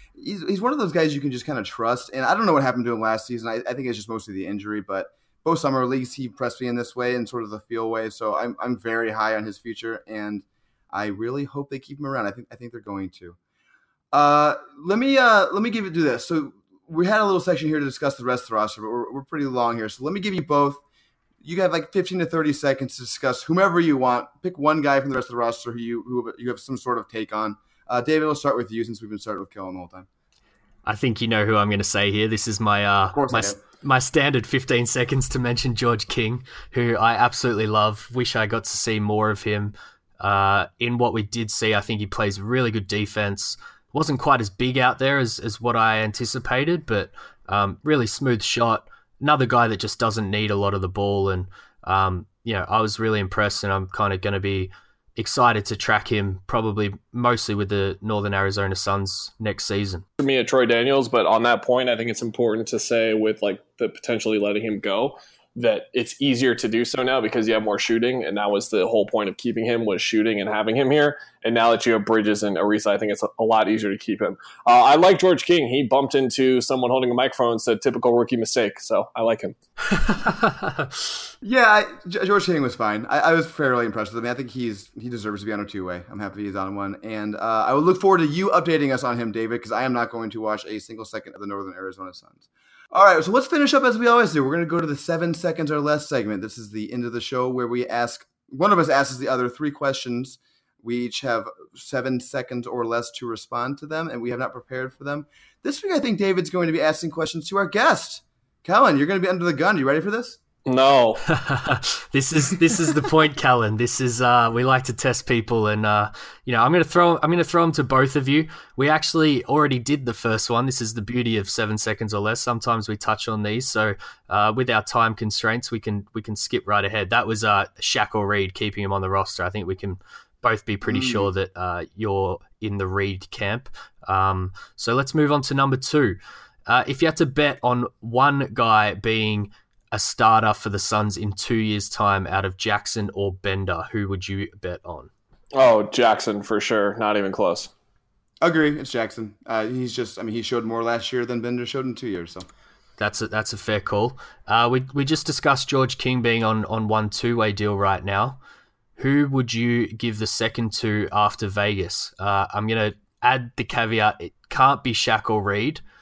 He's, he's one of those guys you can just kind of trust. And I don't know what happened to him last season. I, I think it's just mostly the injury, but both summer leagues he impressed me in this way and sort of the feel way. So I'm I'm very high on his future, and I really hope they keep him around. I think I think they're going to. Uh, let me uh, let me give you do this. So we had a little section here to discuss the rest of the roster, but we're, we're pretty long here. So let me give you both. You have like 15 to 30 seconds to discuss whomever you want. Pick one guy from the rest of the roster who you who you have some sort of take on. Uh, David, we'll start with you since we've been starting with Kellan the whole time. I think you know who I'm going to say here. This is my uh, my my standard 15 seconds to mention George King, who I absolutely love. Wish I got to see more of him. Uh, in what we did see, I think he plays really good defense. Wasn't quite as big out there as, as what I anticipated, but um, really smooth shot. Another guy that just doesn't need a lot of the ball. And, um, you know, I was really impressed, and I'm kind of going to be excited to track him probably mostly with the Northern Arizona Suns next season. For me, at Troy Daniels, but on that point, I think it's important to say with like the potentially letting him go that it's easier to do so now because you have more shooting, and that was the whole point of keeping him was shooting and having him here. And now that you have Bridges and Ariza, I think it's a lot easier to keep him. Uh, I like George King. He bumped into someone holding a microphone said typical rookie mistake, so I like him. yeah, I, George King was fine. I, I, was fairly impressed with him. I think he's he deserves to be on a two way. I'm happy he's on one, and uh, I would look forward to you updating us on him, David, because I am not going to watch a single second of the Northern Arizona Suns. All right, so let's finish up as we always do. We're going to go to the seven seconds or less segment. This is the end of the show where we ask one of us asks the other three questions. We each have seven seconds or less to respond to them, and we have not prepared for them. This week, I think David's going to be asking questions to our guest. Kellan, you're going to be under the gun. Are You ready for this? No. this is this is the point, Kellan. This is uh, we like to test people, and uh, you know I'm going to throw I'm going to throw them to both of you. We actually already did the first one. This is the beauty of seven seconds or less. Sometimes we touch on these, so uh, with our time constraints, we can we can skip right ahead. That was uh, Shaq or Reed keeping him on the roster. I think we can both be pretty mm. sure that uh, you're in the Reed camp. Um, so let's move on to number two. Uh, if you had to bet on one guy being a starter for the Suns in two years' time out of Jackson or Bender, who would you bet on? Oh, Jackson for sure. Not even close. Agree. It's Jackson. Uh, he's just. I mean, he showed more last year than Bender showed in two years. So that's a, that's a fair call. Uh, we we just discussed George King being on on one two way deal right now. Who would you give the second to after Vegas? Uh, I'm gonna add the caveat: it can't be Shaq or Reed.